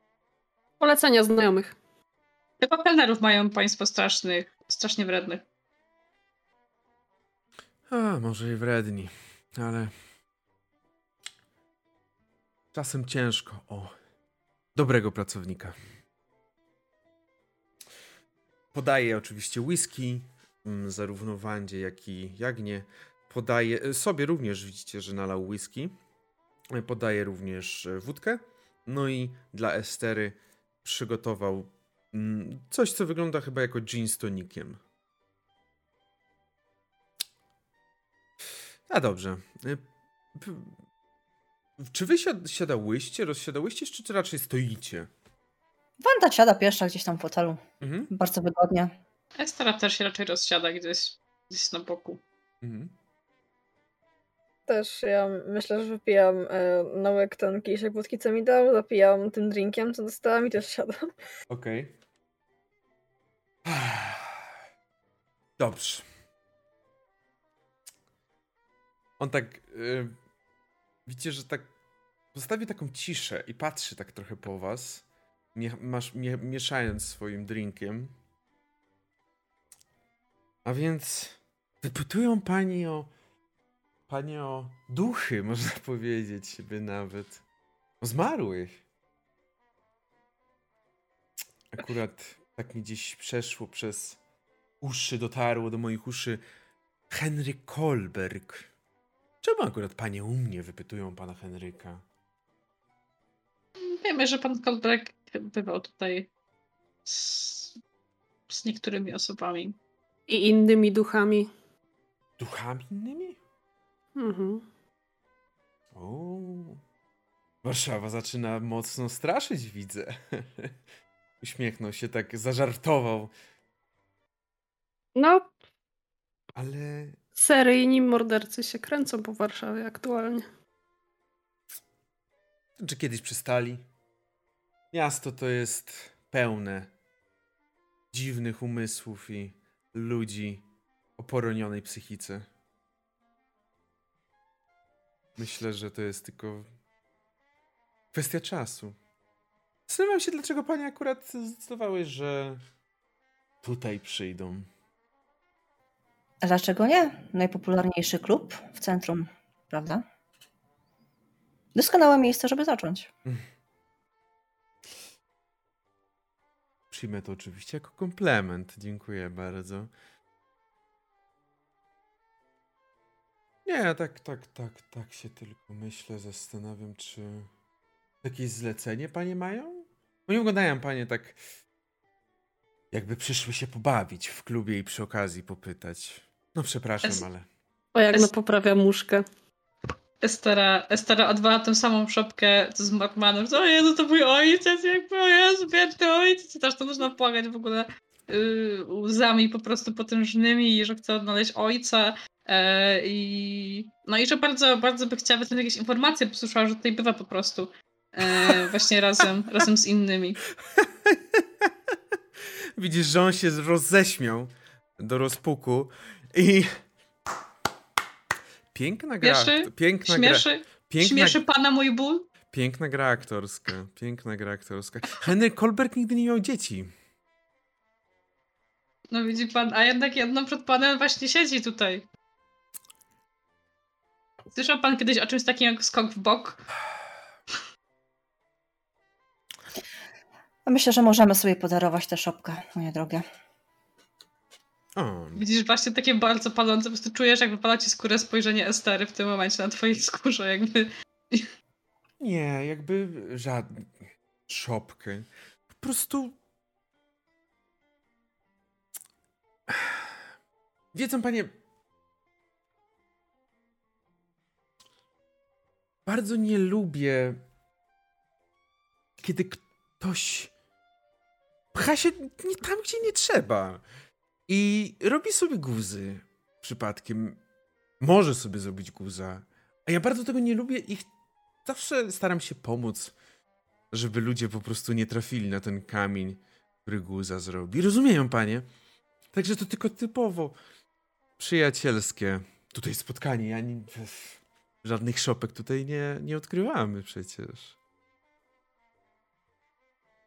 Polecenia znajomych. Chyba kelnerów mają państwo strasznych, strasznie wrednych. A, może i wredni, ale czasem ciężko o dobrego pracownika. Podaje oczywiście whisky, mm, zarówno Wandzie, jak i Jagnie. Podaje, e, sobie również widzicie, że nalał whisky. Podaje również e, wódkę. No i dla Estery przygotował mm, coś, co wygląda chyba jako gin z tonikiem. A dobrze. Czy wy siadałyście, rozsiadałyście, czy raczej stoicie? Wanda siada pierwsza gdzieś tam w fotelu. Mhm. Bardzo wygodnie. Estera też się raczej rozsiada gdzieś, gdzieś na boku. Mhm. Też ja myślę, że wypijam e, na łyk ten kieliszek wódki, co mi dał, zapijam tym drinkiem, co dostałam i też siadam. Okej. Okay. Dobrze. On tak. Yy, widzicie, że tak postawi taką ciszę i patrzy tak trochę po was, mie masz, mie mieszając swoim drinkiem. A więc wypytują pani o. Pani o duchy, można powiedzieć, by nawet. O zmarłych. Akurat tak mi dziś przeszło przez uszy, dotarło do moich uszy Henry Kolberg. Czemu akurat panie u mnie wypytują pana Henryka? Wiemy, że pan Kolberg bywał tutaj z, z niektórymi osobami. I innymi duchami. Duchami innymi? Mhm. O. Warszawa zaczyna mocno straszyć, widzę. Uśmiechnął się tak, zażartował. No. Ale Seryjni mordercy się kręcą po Warszawie aktualnie. Czy kiedyś przystali? Miasto to jest pełne dziwnych umysłów i ludzi o poronionej psychice. Myślę, że to jest tylko kwestia czasu. Zastanawiam się, dlaczego pani akurat zdecydowały, że tutaj przyjdą. Dlaczego nie? Najpopularniejszy klub w centrum, prawda? Doskonałe miejsce, żeby zacząć. Przyjmę to oczywiście jako komplement. Dziękuję bardzo. Nie, tak, tak, tak, tak się tylko myślę, zastanawiam, czy jakieś zlecenie panie mają? Bo nie wyglądają panie tak, jakby przyszły się pobawić w klubie i przy okazji popytać. No przepraszam, ale O, jak Est... no poprawia muszkę. Estera, Estera odwala tę samą szopkę z Mormanem. O Jezu, to mój ojciec, jakby o Jezu, biedny ojciec. I też to można płakać w ogóle yy, łzami po prostu potężnymi i że chce odnaleźć ojca. E, I, no i że bardzo, bardzo by chciała wyciągnąć jakieś informacje, bo słyszała, że tutaj bywa po prostu e, właśnie razem, razem z innymi. Widzisz, że on się roześmiał do rozpuku i piękna gra. Śmieszy? Piękna śmieszy? gra. Piękna... Śmieszy pana mój ból? Piękna gra aktorska. Piękna gra aktorska. Henry Kolberg nigdy nie miał dzieci. No widzi pan, a jednak jedno przed panem właśnie siedzi tutaj. Słyszał pan kiedyś o czymś takim jak skok w bok? Myślę, że możemy sobie podarować tę szopkę, moje drogie. O. Widzisz właśnie takie bardzo palące, po prostu czujesz jak wypala ci skórę spojrzenie Estery w tym momencie na twojej skórze, jakby... Nie, jakby żadną szopkę. Po prostu... Wiedzą panie, bardzo nie lubię, kiedy ktoś pcha się nie tam, gdzie nie trzeba. I robi sobie guzy przypadkiem. Może sobie zrobić guza. A ja bardzo tego nie lubię i zawsze staram się pomóc, żeby ludzie po prostu nie trafili na ten kamień, który guza zrobi. Rozumieją, panie? Także to tylko typowo przyjacielskie tutaj spotkanie. Ja nie... Żadnych szopek tutaj nie, nie odkrywamy przecież.